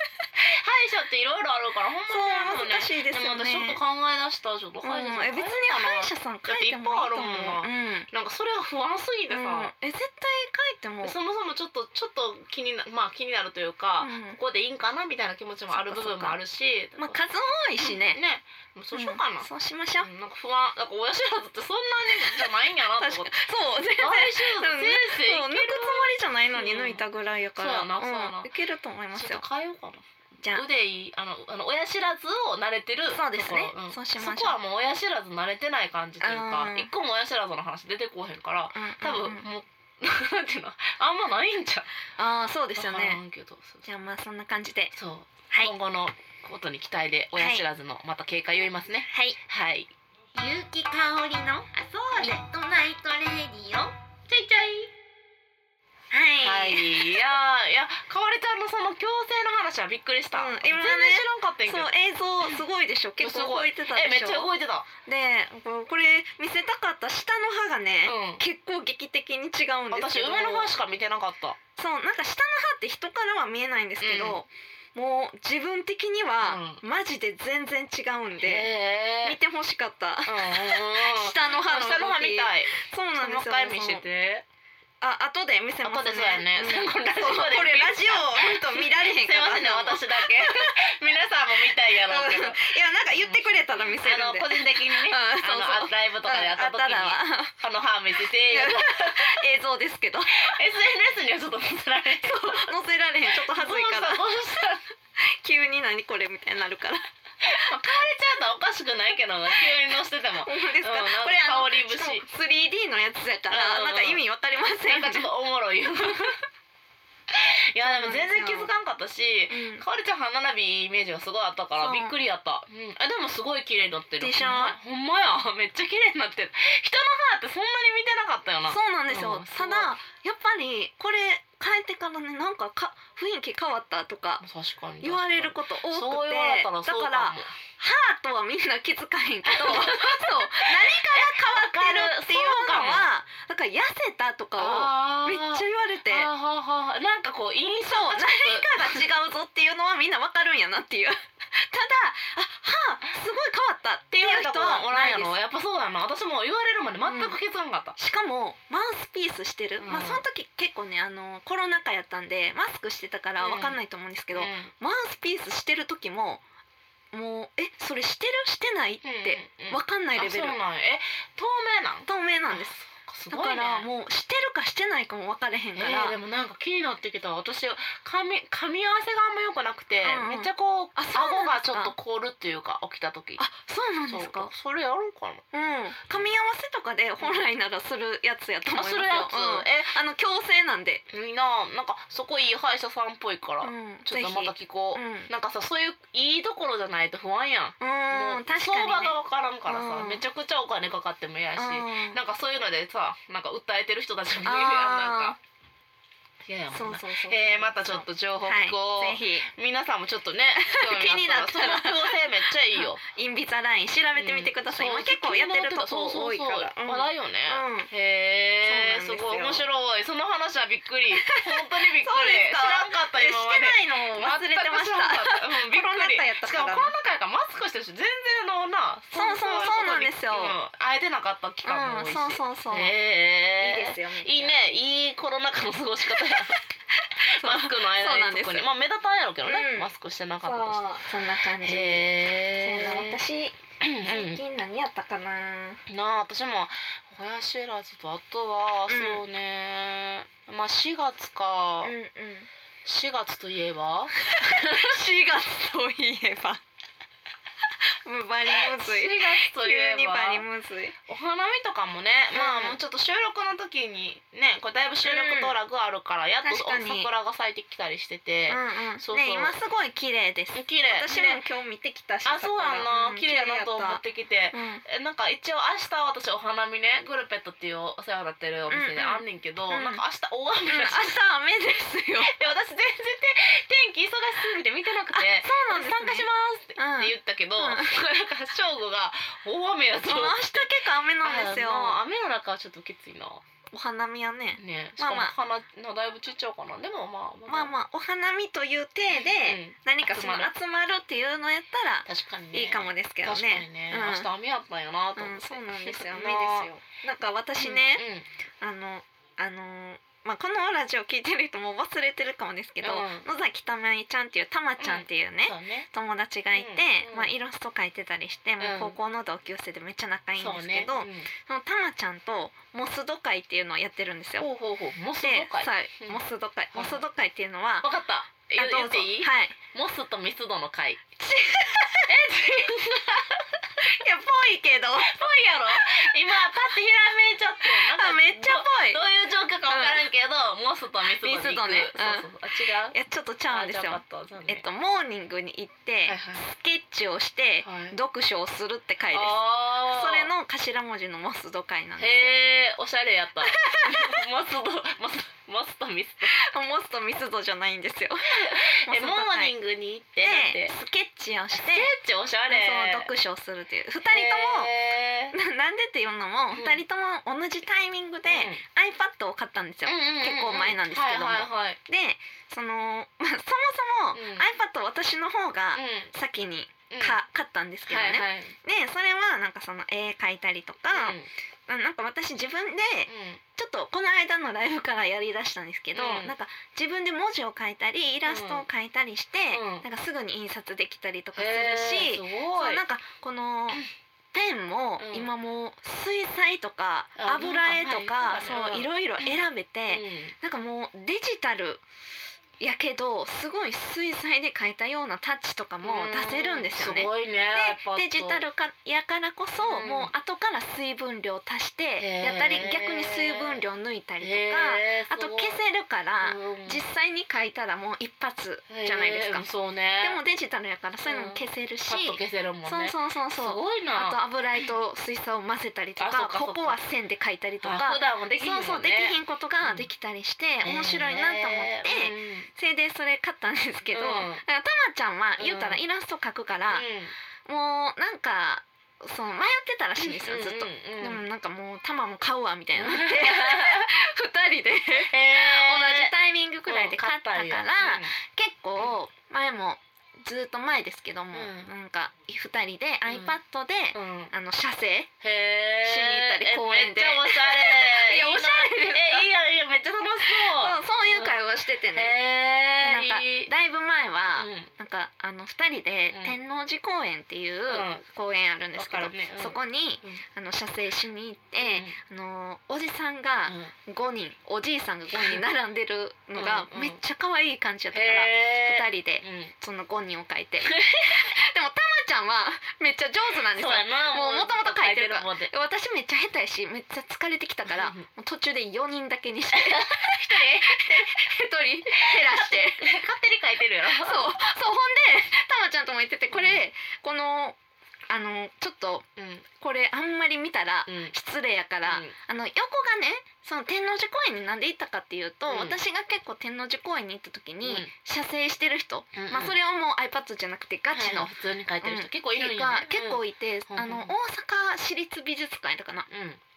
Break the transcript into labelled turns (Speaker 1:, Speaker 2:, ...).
Speaker 1: 歯医者っていろいろあるからほんま
Speaker 2: そう
Speaker 1: にあるよね
Speaker 2: 難しいですよね
Speaker 1: も私ちょっと考え出したらちょっ
Speaker 2: う
Speaker 1: と
Speaker 2: ん
Speaker 1: 歯医者さ
Speaker 2: え
Speaker 1: ん、
Speaker 2: 別に歯医者さん書いてもいいと思う
Speaker 1: だっていっぱいあ
Speaker 2: うん
Speaker 1: るもなんかそれが不安すぎ
Speaker 2: う
Speaker 1: て
Speaker 2: ん
Speaker 1: さ、、
Speaker 2: え絶対書いても
Speaker 1: そもそもちょっとちょっと気になまあ気になるというか、
Speaker 2: うん
Speaker 1: ここでいいんかなみたいな気持ちもある部分もあるし
Speaker 2: まあ数多いしね。
Speaker 1: ねもうそうしようかな、
Speaker 2: んそうしましょう。
Speaker 1: うんなんか不安なんか親知らずってそんなにじゃないんやなと
Speaker 2: 確か
Speaker 1: 思っ
Speaker 2: に
Speaker 1: て。
Speaker 2: そう全然。そう
Speaker 1: 来週の先
Speaker 2: 抜くつも
Speaker 1: 生
Speaker 2: り
Speaker 1: いける
Speaker 2: じゃないのに抜いたぐらいやから、
Speaker 1: うんそうやなそうやなん
Speaker 2: いけると思います
Speaker 1: ち
Speaker 2: よ
Speaker 1: ょっと。変えようかな
Speaker 2: じゃあ
Speaker 1: 腕いいあのあの親知らずを慣れてる
Speaker 2: そうですね
Speaker 1: ところん
Speaker 2: そうしましょう
Speaker 1: そこはもう親知らず慣れてない感じというか
Speaker 2: うん
Speaker 1: 一個も親知らずの話出てこうへんから多
Speaker 2: うんうん
Speaker 1: 分
Speaker 2: うん
Speaker 1: もうなんていうのあんまないんじゃ
Speaker 2: ああそうで
Speaker 1: です
Speaker 2: よね。
Speaker 1: けどそう
Speaker 2: じゃあまあそんな感じで、
Speaker 1: そう
Speaker 2: はい
Speaker 1: 今後のことに期待で親知らずのまた警戒を言いますね
Speaker 2: はい。
Speaker 1: はい
Speaker 2: ゆうきかおりのあそうね。トナイトレディオ。
Speaker 1: ちょいちょい
Speaker 2: は。
Speaker 1: はいい、いやーいやかわりちゃんのその矯正の話はびっくりした、
Speaker 2: うん
Speaker 1: 全
Speaker 2: 今
Speaker 1: 然
Speaker 2: ね
Speaker 1: 知らんかったんやけ
Speaker 2: そう映像す
Speaker 1: ど
Speaker 2: ごいでしょ。結構動いてた
Speaker 1: えめ
Speaker 2: でし
Speaker 1: っち
Speaker 2: ょ。
Speaker 1: ゃ動いてた
Speaker 2: でこうこれ見せたかった下の歯がね、
Speaker 1: うん
Speaker 2: 結構劇的に違うんです
Speaker 1: 私
Speaker 2: け
Speaker 1: 上
Speaker 2: ど。
Speaker 1: の歯しか見てなかった
Speaker 2: そうなんか下の歯って人からは見えないんですけど、もう自分的にはマジで全然違うんで、
Speaker 1: へ
Speaker 2: 見てほしかった
Speaker 1: うんうん うん
Speaker 2: 下の歯の動き
Speaker 1: 下の歯みたい
Speaker 2: そうなんです
Speaker 1: 細
Speaker 2: よ
Speaker 1: かい見せて
Speaker 2: あ後で見せます
Speaker 1: 後でそうやね
Speaker 2: ん
Speaker 1: これラジオで
Speaker 2: これラジオ本当見られへん
Speaker 1: す
Speaker 2: か
Speaker 1: い
Speaker 2: ら
Speaker 1: ませんね私だ け皆さんも見たいやろうけ
Speaker 2: うん
Speaker 1: ど
Speaker 2: いやなんか言ってくれたら見せる
Speaker 1: あ
Speaker 2: ん
Speaker 1: の
Speaker 2: で
Speaker 1: 個人的にね
Speaker 2: うんそう
Speaker 1: あ
Speaker 2: そう
Speaker 1: のライブとかでやった時に
Speaker 2: うんあ
Speaker 1: あ
Speaker 2: らは
Speaker 1: の歯見せて
Speaker 2: いや
Speaker 1: SNS
Speaker 2: 映像ですけど載
Speaker 1: にはちょっと載せられてる
Speaker 2: せられへんちょっと恥ずいから
Speaker 1: どうしたどうした
Speaker 2: 急に何これみたいになるから
Speaker 1: まあかわりちゃんとはおかしくないけどな急に載せても
Speaker 2: ほんまですか、
Speaker 1: うんなんか
Speaker 2: これあの
Speaker 1: 香り
Speaker 2: し
Speaker 1: 節
Speaker 2: かも 3D のやつやか
Speaker 1: う
Speaker 2: ら
Speaker 1: んうんうん
Speaker 2: なんか意味わかりませ
Speaker 1: なん
Speaker 2: ん
Speaker 1: かちょっとおもろ いよいやでも全然気づかんかったし
Speaker 2: うん
Speaker 1: かおりちゃん歯並びイメージがすごいあったから
Speaker 2: そう
Speaker 1: びっくりやった、うん、あでもすごい綺麗になってる
Speaker 2: でしょ
Speaker 1: ほんまほんまやめっ ちゃ綺麗になってる人の歯ってそんなに見てなかったよな
Speaker 2: そうなんですよ、
Speaker 1: うんすご
Speaker 2: た
Speaker 1: い
Speaker 2: だやっぱりこれ変えてからねなんかか雰囲気変わったとか
Speaker 1: 確かに
Speaker 2: 言われること多くて
Speaker 1: そう言われたら
Speaker 2: だ
Speaker 1: そう
Speaker 2: か
Speaker 1: からも
Speaker 2: 歯とはみんな気づかへんけ どそう何かが変わってるっていうの
Speaker 1: わ
Speaker 2: はだから痩せたとかを
Speaker 1: あー
Speaker 2: めっちゃ言われて
Speaker 1: あーはーはーなんかこう印象
Speaker 2: そう
Speaker 1: が
Speaker 2: 何
Speaker 1: ちょっ と
Speaker 2: かが違うぞっていうのはみんなわかるんやなっていう ただあ歯すごい変わったっていう
Speaker 1: 言われた
Speaker 2: 人
Speaker 1: ことは
Speaker 2: は
Speaker 1: おらん
Speaker 2: ない
Speaker 1: や
Speaker 2: です
Speaker 1: ろやっぱそうだな私も言われるまで全く気づかんかった、
Speaker 2: しかもマウスピースしてる、
Speaker 1: うん
Speaker 2: まあその時結構ねあのコロナ禍やったんでマスクしてたからわかんないと思うんですけど、
Speaker 1: うん
Speaker 2: マウスピースしてる時ももうえそれしてるしてないって
Speaker 1: うんうん
Speaker 2: わかんないレベル、
Speaker 1: あそうなんやえ透明なん
Speaker 2: 透明なんです
Speaker 1: あそう
Speaker 2: だ
Speaker 1: かすご
Speaker 2: か
Speaker 1: いね
Speaker 2: らもうしてるかしてないかも分かれへんから、
Speaker 1: えーでもなんか気になってきた私髪髪合わせがあんま良くなくて、
Speaker 2: うんうん
Speaker 1: めっちゃこう
Speaker 2: あそう
Speaker 1: 顎
Speaker 2: なん
Speaker 1: が
Speaker 2: です
Speaker 1: ちょ
Speaker 2: か
Speaker 1: っと凍るっていうか起きた時
Speaker 2: あそうなんですか
Speaker 1: そうそれやろうかな
Speaker 2: うん噛み合わせとかで本来ならするやつやと思いま
Speaker 1: あ
Speaker 2: す
Speaker 1: す
Speaker 2: よ
Speaker 1: るやつ、
Speaker 2: うん
Speaker 1: え
Speaker 2: あの強制なんで、
Speaker 1: みんななんかそこいい歯医者さんっぽいから、
Speaker 2: うん、
Speaker 1: ちょっとまた
Speaker 2: ぜ
Speaker 1: 聞こ
Speaker 2: ひう
Speaker 1: う、
Speaker 2: ん、
Speaker 1: なんかさそういういいところじゃないと不安やん、
Speaker 2: うん、確か
Speaker 1: 相場
Speaker 2: にね
Speaker 1: が分からんからさ、
Speaker 2: うん
Speaker 1: めちゃくちゃお金かかっても嫌やし、
Speaker 2: うん
Speaker 1: なんかそういうのでさなんか訴えてる人たちもいるやんなん
Speaker 2: あ
Speaker 1: か嫌や
Speaker 2: ー
Speaker 1: も
Speaker 2: そ
Speaker 1: ん
Speaker 2: う
Speaker 1: な
Speaker 2: そうそう
Speaker 1: えー、またちょっと情報聞こ
Speaker 2: はい、
Speaker 1: う、
Speaker 2: ぜ
Speaker 1: 皆さんもちょっと ね
Speaker 2: 気になったら
Speaker 1: その矯正めっちゃいい よ
Speaker 2: ひインビザライン調べてみてください、
Speaker 1: うん
Speaker 2: 今結構やってると
Speaker 1: そう
Speaker 2: こ
Speaker 1: そうそう
Speaker 2: 多いから
Speaker 1: そ
Speaker 2: う
Speaker 1: う
Speaker 2: ん
Speaker 1: 話題よね、
Speaker 2: うん
Speaker 1: へえ
Speaker 2: そ
Speaker 1: す
Speaker 2: う
Speaker 1: ごい
Speaker 2: なん
Speaker 1: 面
Speaker 2: ですよ
Speaker 1: 白いその話はびっく り本当にびっく
Speaker 2: そう
Speaker 1: り
Speaker 2: です
Speaker 1: 知
Speaker 2: から
Speaker 1: んかった
Speaker 2: え
Speaker 1: 今まで
Speaker 2: してないのを忘れてました
Speaker 1: 全く知らんかったうん、びっくり
Speaker 2: コロナ禍やった
Speaker 1: し
Speaker 2: か
Speaker 1: からもコロナ禍やからマスクしてるし全然あのな
Speaker 2: そうそうそうなんですよ
Speaker 1: うん会えてなかった期間も多いし、
Speaker 2: うん、そうそうそう、
Speaker 1: へえ
Speaker 2: いいですよめっちゃ
Speaker 1: いいねいいコロナ禍の過ごし方 やマスクの
Speaker 2: そうな
Speaker 1: 間
Speaker 2: ん
Speaker 1: に
Speaker 2: です
Speaker 1: 特にまあ目立たんやろうけどね、
Speaker 2: うん
Speaker 1: マスクしてな
Speaker 2: そ
Speaker 1: か
Speaker 2: う
Speaker 1: ったとして
Speaker 2: そんな感じ
Speaker 1: へえ
Speaker 2: そうなん私最
Speaker 1: う
Speaker 2: 近何やったかな、
Speaker 1: ん、なあ私ももやしらずとあとは、
Speaker 2: うん
Speaker 1: そうねまあ4月か、
Speaker 2: うんうん、4
Speaker 1: 4月といえ ば
Speaker 2: 月といえばうんバリム
Speaker 1: 4
Speaker 2: ズい
Speaker 1: 月とい
Speaker 2: 急
Speaker 1: え
Speaker 2: にバリ
Speaker 1: ば
Speaker 2: ムズい
Speaker 1: お花見とかもね、
Speaker 2: うん
Speaker 1: まあもうちょっと収録の時にねこれだいぶ収録とラグあるから、やっと
Speaker 2: 確かに
Speaker 1: 桜が咲いてきたりしてて
Speaker 2: う、んうん
Speaker 1: そうそう
Speaker 2: ね今すごい綺麗です
Speaker 1: 綺麗
Speaker 2: 私も
Speaker 1: ね
Speaker 2: 今日見てきたし
Speaker 1: あそうやんな、
Speaker 2: ん
Speaker 1: 綺麗やなと思ってきて
Speaker 2: 綺麗やっ
Speaker 1: えなんか一応明日私お花見ねグルペットっていうお世話になってるお店
Speaker 2: うんう
Speaker 1: で
Speaker 2: ん
Speaker 1: あんねんけど、
Speaker 2: うん
Speaker 1: なんか明日大
Speaker 2: たう
Speaker 1: 雨
Speaker 2: ん、うん、
Speaker 1: らしい
Speaker 2: 朝雨です よ
Speaker 1: で私全然て天気忙しすぎて見てなくて「
Speaker 2: そうなんです、ね、
Speaker 1: 参加します」って
Speaker 2: うん
Speaker 1: 言ったけど、
Speaker 2: うん
Speaker 1: なんか正午が「大雨やぞ」
Speaker 2: そう明日結構雨なんですよ
Speaker 1: あ雨の中はちょっときついな
Speaker 2: お花見はね
Speaker 1: ねし
Speaker 2: ま
Speaker 1: か
Speaker 2: あ
Speaker 1: も
Speaker 2: まあ
Speaker 1: 花のだいぶちっちゃいかなでもまあ
Speaker 2: まあまあお花見という体で、
Speaker 1: うん
Speaker 2: 何かその
Speaker 1: 集まる
Speaker 2: 集まるっていうのやったら
Speaker 1: 確かにね
Speaker 2: いいかもですけどね
Speaker 1: 確かにね、
Speaker 2: うん
Speaker 1: 明日雨やったんやなと思
Speaker 2: う
Speaker 1: っ
Speaker 2: ん、
Speaker 1: て、
Speaker 2: そうなんですよ
Speaker 1: な
Speaker 2: 雨ですよなんか私ね、あのあのーまあこのラジオ聞いてる人も忘れてるかもですけど、
Speaker 1: う
Speaker 2: 野崎たまいちゃんっていうたまちゃんっていうね、
Speaker 1: うんうんそうね
Speaker 2: 友達がいて、
Speaker 1: うんうん
Speaker 2: まあ、イラスト描いてたりしてもううん高校の同級生でめっちゃ仲いいんで
Speaker 1: そう
Speaker 2: す
Speaker 1: ね
Speaker 2: けどそ,、
Speaker 1: うん
Speaker 2: のたまちゃんとモスド会っていうのをやってるんですよ。
Speaker 1: ほうほうほうモス
Speaker 2: で
Speaker 1: ド会
Speaker 2: さ
Speaker 1: うん
Speaker 2: モスド会、
Speaker 1: うん
Speaker 2: モスド会っていうのは、
Speaker 1: わかった言
Speaker 2: あどう
Speaker 1: 言
Speaker 2: ぞ
Speaker 1: っていい、
Speaker 2: はい
Speaker 1: モスとミスドの会
Speaker 2: いやぽいけどあ
Speaker 1: ぽいやろ今パッてひらめい ちゃってなんか
Speaker 2: めっちゃぽい
Speaker 1: どういう状況かわからんけど、モスとミスドに行く
Speaker 2: ミスドね
Speaker 1: そうそうそうあ違う
Speaker 2: いやちょっとちゃうんですよ
Speaker 1: あじゃあ分かった残
Speaker 2: え
Speaker 1: 念
Speaker 2: っとモーニングに行って、
Speaker 1: はいはい
Speaker 2: スケッチをして、
Speaker 1: はい
Speaker 2: 読書をするって回です
Speaker 1: あー
Speaker 2: それの頭文字のモスド会なんです
Speaker 1: へえおしゃれやったモスドモスマスタミス
Speaker 2: モスとミスドじゃないんですよ
Speaker 1: タ えモーニングに行ってだって
Speaker 2: でスケッチをして
Speaker 1: スケッチおしゃれ
Speaker 2: そう読書をするっていう二人と
Speaker 1: へー
Speaker 2: もななんでっていうのも
Speaker 1: うん
Speaker 2: 二人とも同じタイミングで iPad を買ったんですよ。結構前なんですけども
Speaker 1: はいはいはい
Speaker 2: でその、 まあ、そもそも
Speaker 1: うん
Speaker 2: iPad を私の方が
Speaker 1: う
Speaker 2: 先に
Speaker 1: んうん
Speaker 2: か買ったんですけど
Speaker 1: はい
Speaker 2: ね。
Speaker 1: はい
Speaker 2: でそれはなんかその絵描いたりとか、
Speaker 1: うん
Speaker 2: あなんか私自分でちょっとこの間のライブからやりだしたんですけど、
Speaker 1: うん
Speaker 2: なんか自分で文字を書いたりイラストを書いたりして、
Speaker 1: うん
Speaker 2: なんかすぐに印刷できたりとかする
Speaker 1: へー
Speaker 2: し、
Speaker 1: すごい
Speaker 2: そうなんかこのペンも
Speaker 1: うん
Speaker 2: 今もう水彩とか
Speaker 1: あ
Speaker 2: 油絵と
Speaker 1: な
Speaker 2: か
Speaker 1: んかはい
Speaker 2: そう
Speaker 1: うん
Speaker 2: いろいろ選べて、
Speaker 1: う
Speaker 2: なんかもうデジタルやけどすごい水彩で描いたようなタッチとかも
Speaker 1: ん
Speaker 2: 出せるんですよね
Speaker 1: す。ごいね
Speaker 2: で
Speaker 1: iPad
Speaker 2: デジタル化やからこそ、
Speaker 1: うん
Speaker 2: もう後から水分量足して
Speaker 1: へー
Speaker 2: やったり逆に水分量抜いたりと
Speaker 1: へー
Speaker 2: かあと
Speaker 1: すごい
Speaker 2: 消せるから
Speaker 1: うん
Speaker 2: 実際に書いたらもう一発じゃないですか、
Speaker 1: へーそうね
Speaker 2: でもデジタルやからそういうのも消せるし、
Speaker 1: パッと消せるもん
Speaker 2: そう
Speaker 1: ね
Speaker 2: そうそう
Speaker 1: す
Speaker 2: そう
Speaker 1: ごい
Speaker 2: あと
Speaker 1: な
Speaker 2: 油絵と水槽を混ぜたりとか
Speaker 1: あそうかそう
Speaker 2: ここ
Speaker 1: か
Speaker 2: は線で書いたりと
Speaker 1: あ
Speaker 2: か
Speaker 1: 普段もできひんもんね
Speaker 2: そうそうできひんことができたりして、面白いなと思って。それでそれ買ったんですけど、
Speaker 1: うん
Speaker 2: だからたまちゃんは言うたら
Speaker 1: うん
Speaker 2: イラスト描くから、もうなんかその迷ってたらしいんですよずっと。でもなんかもう玉も買うわみたいにな って二人 で同じタイミングくらいで買ったから結構前もずっと前ですけども
Speaker 1: うん
Speaker 2: なんか二人で iPad で
Speaker 1: うん
Speaker 2: あの写生
Speaker 1: へえ
Speaker 2: しに行ったり公園で
Speaker 1: めっちゃおしゃれ
Speaker 2: いやおしゃれですよ
Speaker 1: えいいやいやめっちゃ楽し
Speaker 2: そうそういう会話してて
Speaker 1: そうへ
Speaker 2: ねなんか
Speaker 1: え
Speaker 2: だいぶ前は
Speaker 1: うん
Speaker 2: なんかあの二人で
Speaker 1: うん
Speaker 2: 天王寺公園っていう
Speaker 1: うん
Speaker 2: 公園あるんですけど
Speaker 1: わかるねうん
Speaker 2: そこに
Speaker 1: うん
Speaker 2: あの写生しに行ってあのおじさんが
Speaker 1: うん
Speaker 2: 5人おじいさんが5人並んでるのが
Speaker 1: うんうん
Speaker 2: めっちゃ可愛い感じやったから
Speaker 1: へー
Speaker 2: 2人で
Speaker 1: うん
Speaker 2: その5人を描いて でもたまちゃんはめっちゃ上手なんです
Speaker 1: そ
Speaker 2: よ
Speaker 1: うやな
Speaker 2: もう元々書いてるから
Speaker 1: も んで
Speaker 2: 私めっちゃ下手やしめっちゃ疲れてきたから
Speaker 1: うん
Speaker 2: もう途中で4人だけにして 1人1人減らして
Speaker 1: 勝手に書いてるやろ
Speaker 2: そうそうほんでたまちゃんとも言っててこれこのあのちょっと
Speaker 1: うん
Speaker 2: これあんまり見たら
Speaker 1: うん
Speaker 2: 失礼やから、
Speaker 1: うん
Speaker 2: あの横がねその天王寺公園になんで行ったかっていうと、
Speaker 1: うん
Speaker 2: 私が結構天王寺公園に行った時に、
Speaker 1: うん
Speaker 2: 写生してる人、
Speaker 1: うんうん
Speaker 2: まあ、それはもう iPad じゃなくてガチの、
Speaker 1: はいはい普通に書いてる
Speaker 2: う
Speaker 1: 人
Speaker 2: ん
Speaker 1: 結構いるんやね
Speaker 2: が結構いて、
Speaker 1: うん
Speaker 2: あの
Speaker 1: うん
Speaker 2: 大阪市立美術館だかな
Speaker 1: うんうん